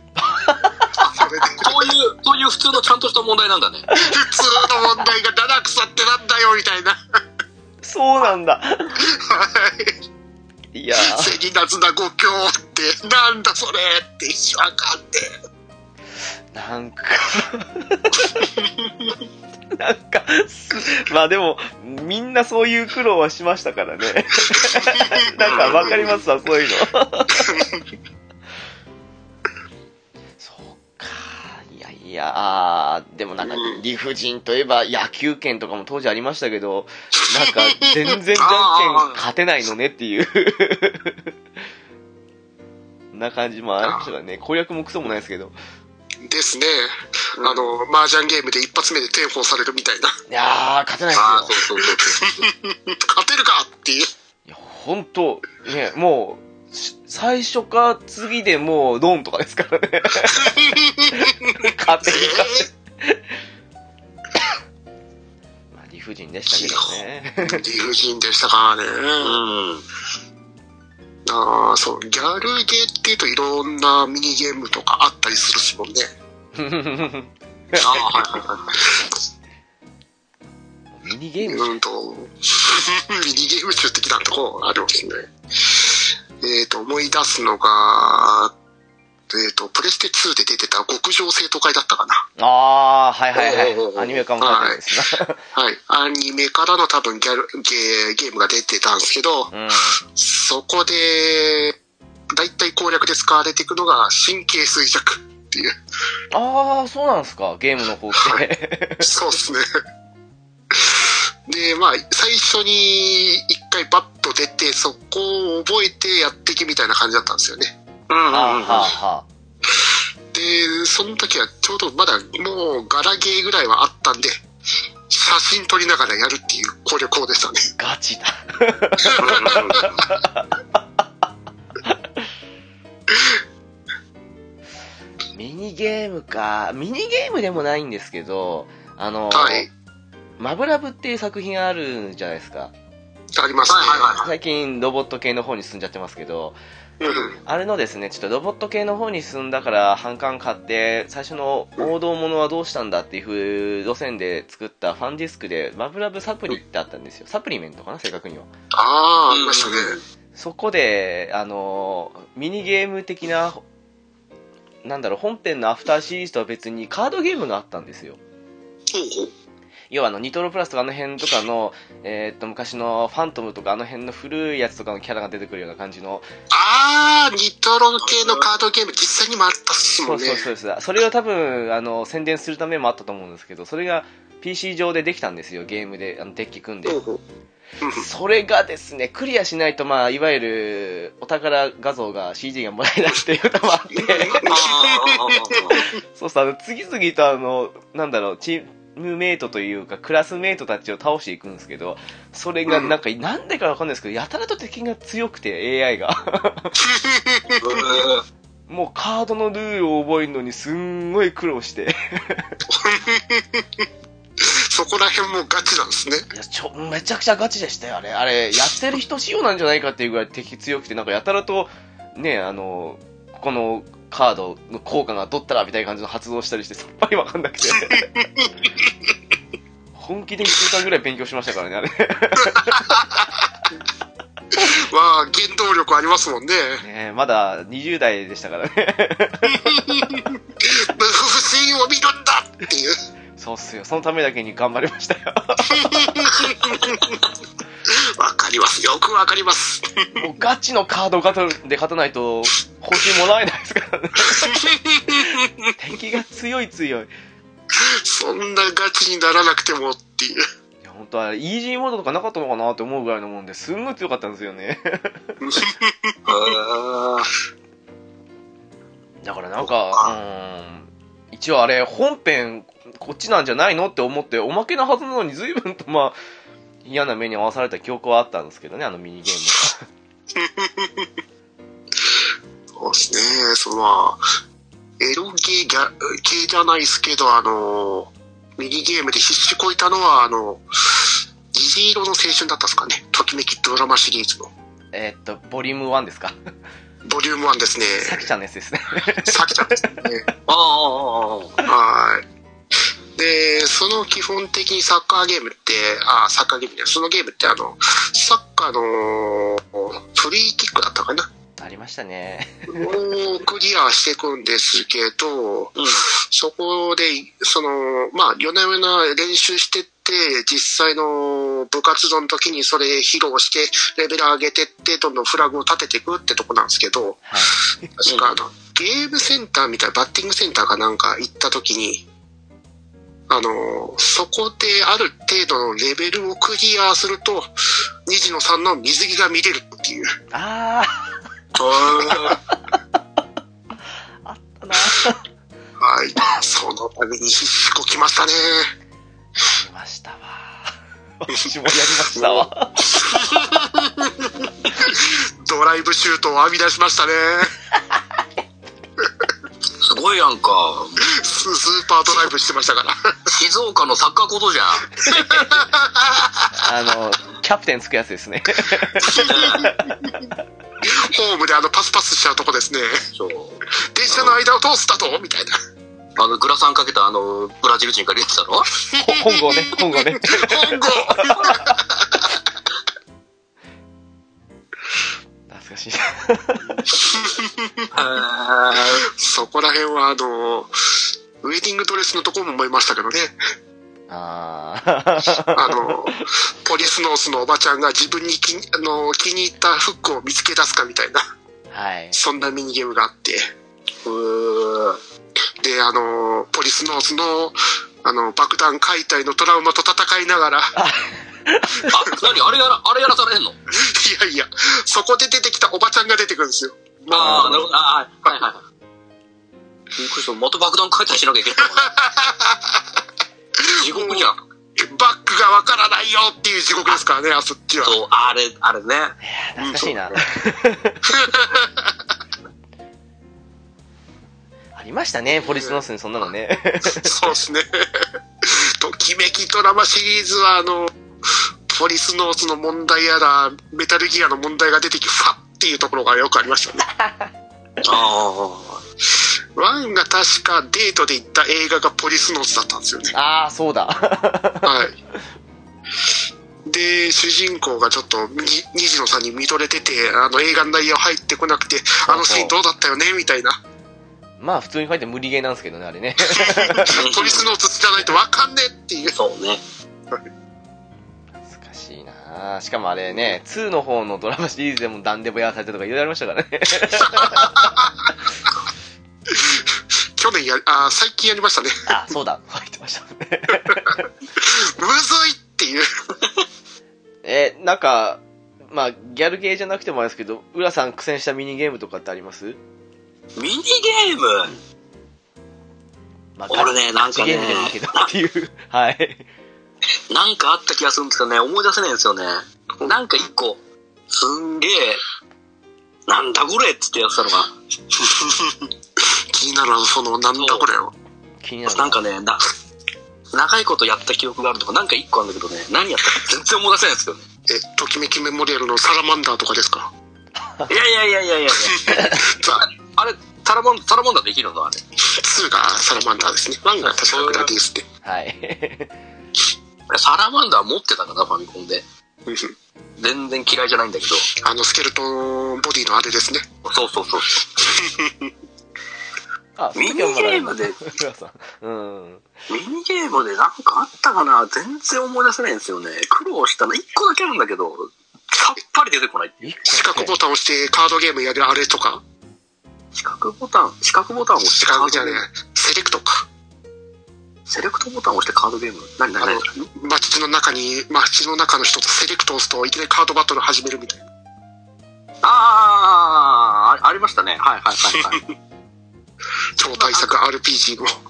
それでそういう、そういう普通のちゃんとした問題なんだね。普通の問題が七草ってなんだよみたいな。はそうなんだ。いやい。セリナズナ五教って、なんだそれって一瞬あかんって。ー、なんか。なんか、すまあでも、みんなそういう苦労はしましたから ね。なんかわかりますわ、そういうの。そうか。いやいや、あーでもなんかうん理不尽といえば野球拳とかも当時ありましたけど、なん か全然じゃんけん勝てないのねっていう。 な感じもありましたからね。攻略もクソもないですけど。ですね。あの、麻雀ゲームで一発目で転放されるみたいな。いやー、勝てないああ、でそうすよ。そうそうそう。 勝てるかっていう。いや、ほんと、ね、もう、し最初か次でもうドンとかですからね。勝てるか。まあ、理不尽でしたけどね。えー理不尽でしたからね。うん。ああ、そう、ギャルゲーっていうといろんなミニゲームとかあったりするしもんね。ああ、はいはいはい。ミニゲームうんと、ミニゲーム中的なとこあるわけですね。えっ、と、思い出すのが、えっ、と、プレステ2で出てた極上生徒会だったかな。ああ、はいはいおうおうおうはい。アニメ化もされてるんですな。はい。アニメからの多分ギャルゲーゲームが出てたんですけど、うん。そこで、だいたい攻略で使われていくのが神経衰弱っていう。ああ、そうなんですか。ゲームの方って。そうですね。で、まあ、最初に一回バッと出て、そこを覚えてやっていきみたいな感じだったんですよね。うんうんああ、うん。はあ、はで、その時はちょうどまだもうガラゲーぐらいはあったんで、写真撮りながらやるっていう攻略法でしたね。あ。ガチだ。うんうんミニゲームか。ミニゲームでもないんですけど、あの、はい。マブラブっていう作品あるじゃないですか。ありますね。はいはいはい最近ロボット系の方に進んじゃってますけど、うんあれのですね、ちょっとロボット系の方に進んだから、反感買って、最初の王道ものはどうしたんだっていう路線で作ったファンディスクで、マブラブサプリってあったんですよ。サプリメントかな、正確には。ああ、ありましたね。そこで、あのーミニゲーム的な、なんだろう、本編のアフターシリーズとは別にカードゲームがあったんですよ。ほうほう要はあの、ニトロプラスとかあの辺とかの、えーっと、昔のファントムとかあの辺の古いやつとかのキャラが出てくるような感じの、ああ、ニトロ系のカードゲーム実際にもあったっすそもんうね。そうそうです。それを多分、あの、宣伝するためもあったと思うんですけど、それが PC 上でできたんですよ、ゲームで、あの、デッキ組んでほ。うほうそれがですね、クリアしないと、まあ、いわゆる、お宝画像が CG がもらえないっていうのもあって、そうそう、あの、次々とあの、なんだろう、チームメイトというか、クラスメイトたちを倒していくんですけど、それがなんか、なんでかわかんないですけど、やたらと敵が強くて、AI が。もうカードのルールを覚えるのにすんごい苦労して。そこら辺もガチなんですね。いや、ちょ、めちゃくちゃガチでしたよ、あれ。あれ、やってる人仕様なんじゃないかっていうぐらい敵強くて、なんかやたらと、ね、あの、ここのカードの効果が取ったらみたいな感じの発動したりして、さっぱりわかんな くて。本気で1週間ぐらい勉強しましたからね、あれ。わあ、原動力ありますもんね。ねまだ20代でしたからね。 無不審を見るんだっていう。そうっすよ。そのためだけに頑張りましたよ。わかります。よくわかります。もうガチのカードが取るで勝たないと、報酬もらえないですからね。敵が強い強い。そんなガチにならなくてもっていう。いや、本当は、イージーモードとかなかったのかなって思うぐらいのもんで、すんごい強かったんですよね。 だからなんか、うーん、一応あれ、本編、こっちなんじゃないのって思って、おまけなはずなのに、随分とまあ、嫌な目に遭わされた記憶はあったんですけどね、あのミニゲームは。そうですね。そのまあ、エロ系ギャ系じゃないですけど、あの、ミニゲームで必死こいたのは、あの、虹色の青春だったんですかね。ときめきドラマシリーズの。えーっと、ボリューム1ですか。ボリューム1ですね。さきちゃんのやつですね。さきちゃんですね。はい。で、その基本的にサッカーゲームって、あ、サッカーゲームね、そのゲームってあの、サッカーのフリーキックだったかなありましたね。をクリアしていくんですけど、そこで、その、まあ、夜な夜な練習してって、実際の部活動の時にそれ披露して、レベル上げてって、どんどんフラグを立てていくってとこなんですけど、はい。確かあの、ゲームセンターみたいな、バッティングセンターかなんか行った時に、あの、そこである程度のレベルをクリアすると、虹野さんの水着が見れるっていう。あー、あったなあはい。そのために必死こきましたね。りましたわ。私もやりましたわ。ドライブシュートを編み出しましたね。すごいやんか。ススーパードライブしてましたから。静岡のサッカーコートじゃん。あの、キャプテンつくやつです ね。ホームであのパスパスしちゃうとこですね。そう。電車の間を通すだとみたいな。あの、グラサンかけたあの、ブラジル人から言ってたろほ本郷ね、本郷ね。本郷懐懐かしい。あそこら辺は、あの、ウェディングドレスのとこも思いましたけどね。ああ。あの、ポリスノースのおばちゃんが自分に気にあの気に入ったフックを見つけ出すかみたいな、はい。そんなミニゲームがあって。ーうーで、あの、ポリスノースの、あの、爆弾解体のトラウマと戦いながら、あ、何あれやら、あれやらされんのいやいや、そこで出てきたおばちゃんが出てくるんですよ。ああ、なるほど。ああ、はいはいはい。びっくりした。また爆弾解体しなきゃいけないのかな。地獄じゃん。バックがわからないよっていう地獄ですからね、あそっちは。そう、あれ、あれね。いや懐かしいな。ありましたね、ポリスノースにそんなのね。そうですね。 ときめきドラマシリーズは、あの、ポリスノースの問題やら、メタルギアの問題が出てきて、ファッっていうところがよくありましたね。あワンが確かデートで行った映画がポリスノースだったんですよね。 ああ、そうだ。はい。で、主人公がちょっとに西野さんに見とれてて、あの映画の内容入ってこなくて、あのシーンどうだったよねみたいな。まあ、普通に書いて無理ゲーなんですけどね、あれね。あ。ポリスノース知らないとわかんねえっていう。そうね。懐かしいなしかもあれね、2の方のドラマシリーズでもダンデボやらされてとかいろいろありましたからね。去年や、あ、最近やりましたね。 あ、そうだ。 入ってましたね。むずいっていう。え、なんか、まあ、ギャル系じゃなくてもあれですけど、浦さん苦戦したミニゲームとかってありますミニゲームまあ、俺ね、なんガチかゲねームじゃないけどっていう。 はい。なんかあった気がするんですけどね、思い出せないんですよね。なんか一個、すんげえ、なんだこれっつってやってたのが、気になるあのその、なんだこれを。気になる。なんかね、な、長いことやった記憶があるとか、なんか一個あるんだけどね、何やったか全然思い出せないんです よね。え、ときめきメモリアルのサラマンダーとかですかいやいやいやいやいやザ・あれ、タラモン、タラモンダできるのあれ。 2がサラマンダーですね。1が確かグラディウスで。はい。 サラマンダー持ってたかな、ファミコンで。うん全然嫌いじゃないんだけど。あの、スケルトンボディのあれですね。そうそうそう。あ、ミニゲームで浦さん。うん。ミニゲームでなんかあったかな全然思い出せないんですよね。苦労したの、一個だけあるんだけど、さっぱり出てこない。一個四角ボタンを押してカードゲームやるあれとか、四角ボタン、四角ボタンを押して四カード角じゃねゲームえ。、セレクトか。セレクトボタンを押してカードゲーム。何何あ何の、街の中に、街の中の人とセレクトを押すと、いきなりカードバトル始めるみたいな。あーあ、ありましたね。はいはいはいはい。超大作 RPG の